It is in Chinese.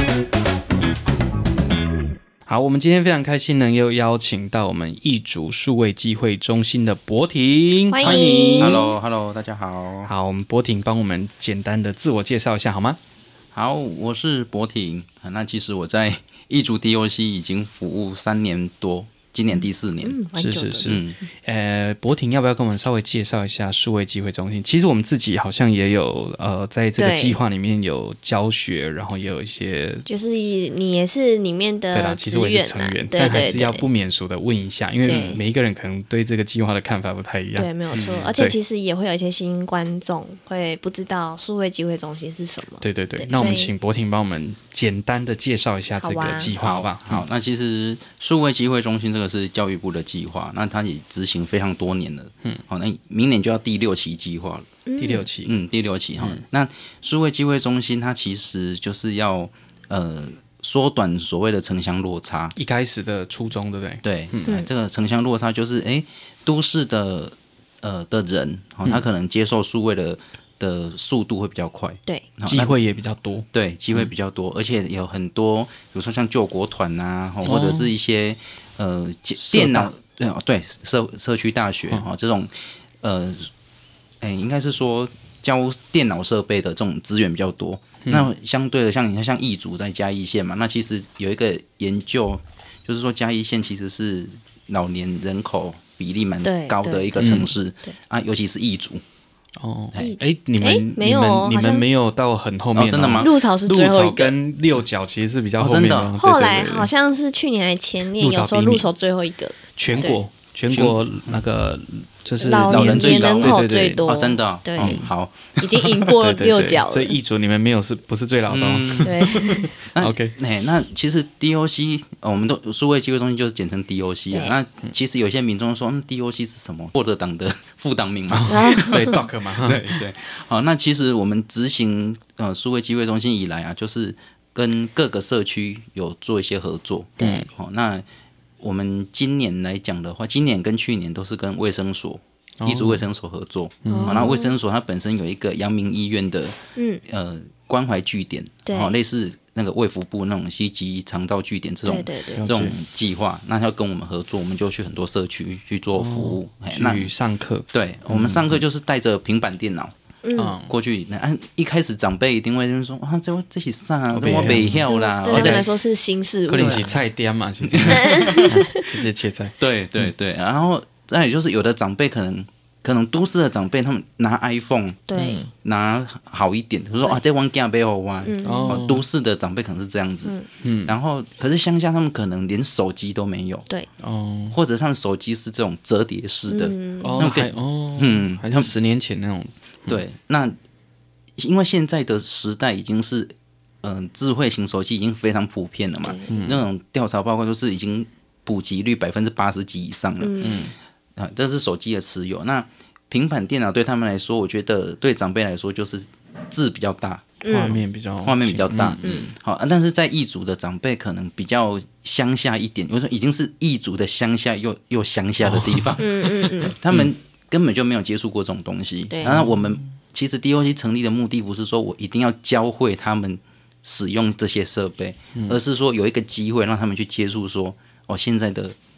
好，我们今天非常开心能又邀请到我们易竹数位机会中心的博婷，欢迎欢迎 Hello，Hello，大家好，好，我们博婷帮我们简单的自我介绍一下好吗？好，我是博婷。啊那其实我在一族 DOC 已经服务三年多，今年第四年。嗯，蛮是久的是是，嗯，呃，博婷要不要跟我们稍微介绍一下数位机会中心？其实我们自己好像也有呃，在这个对计划里面有教学，然后也有一些 就是你也是里面对啦的，其职实我也员是成啊，员，对但还对是要对不免俗的问一下，因为对每一个人可能对这个计划的看法不太一样。嗯对，没有错。而且对其实也会有一些新观众会不知道数位机会中心是什么。对对对，对那我们所以请博婷帮我们简单的介绍一下这好个啊计划，好不好？好，那其实数位机会中心这个是教育部的计划，那它也执行非常多年了。嗯，好，那明年就要第六期计划了。第六期，嗯，第六期哈、那数位机会中心它其实就是要呃缩短所谓的城乡落差。一开始的初衷，对不对？对，嗯、这个城乡落差就是，哎、都市的呃的人，哦，他可能接受数位的的速度会比较快，对好机那会也比较多，对机嗯会比较多，而且有很多，比如说像救国团呐、哦或者是一些呃接社电脑大对哦对社社区大学嗯哈、哦这种呃，哎、应该是说教电脑设备的这种资源比较多。嗯那相对的，像你看，像义族在嘉义县嘛，那其实有一个研究，就是说嘉义县其实是老年人口比例蛮对高的对嗯一个对城市对啊，尤其是义族哦，哎哎，你哎们没你有哦们你们好像没有到很后面哦，哦真的吗入巢是鹿最后一草个，跟六角其实是比较后哦面真的的哦，对后对来对对好像是去年还前年，入巢有第说一名入巢最后一 个，全国全全国那个就是老老年人节最高人对口对对最多，哦，真的哦对嗯好，已经赢过对对对六角了所以。易主你们没有是不是最老的哦嗯。 对， ？OK，哎、那其实 DOC，、呃我们都数位机会中心就是简称 DOC 对啊。那其实有些民众说，嗯，DOC 是什么？获得党的 副党名嘛。对 Doc 嘛，对对，好，那其实我们执行呃数位机会中心以来啊，就是跟各个社区有做一些合作。嗯对，好、那我们今年来讲的话，今年跟去年都是跟卫生所、义族卫生所合作。好、那卫生所它本身有一个阳明医院的嗯，呃关怀据点，对好、类似那个卫福部那种西极长照据点这种对对对这种计划，那他要跟我们合作，我们就去很多社区去做服务。嘿那去上课，对我们上课就是带着平板电脑嗯，过去，那、啊、一开始长辈一定会就是说啊，这这是啥？这不我会北跳啦， 对哦他们来对说是新事物可。能是菜颠嘛，其实 直接切菜，对对对，然后再也就是有的长辈可能可能都市的长辈，他们拿 iPhone 对，拿好一点，他说啊，这玩家背后玩。哦哦，，都市的长辈可能是这样子，嗯，然后可是乡下他们可能连手机都没有，哦，或者他们手机是这种折叠式的，哦，那那我跟还哦，嗯还他是们十年前那种，对，那因为现在的时代已经是，嗯、智慧型手机已经非常普遍了嘛，那种调查报告都是已经普及率百分之八十几以上了，嗯，啊，这是手机的持有。那平板电脑对他们来说，我觉得对长辈来说就是字比较大，嗯画面比较画面比较大，嗯嗯，好、啊但是在异族的长辈可能比较乡下一点，我说已经是异族的乡下又又乡下的地方，嗯嗯嗯， 他们根本就没有接触过这种东西。对然后我们其实 DOC 成立的目的不是说我一定要教会他们使用这些设备，嗯而是说有一个机会让他们去接触说，哦，现在的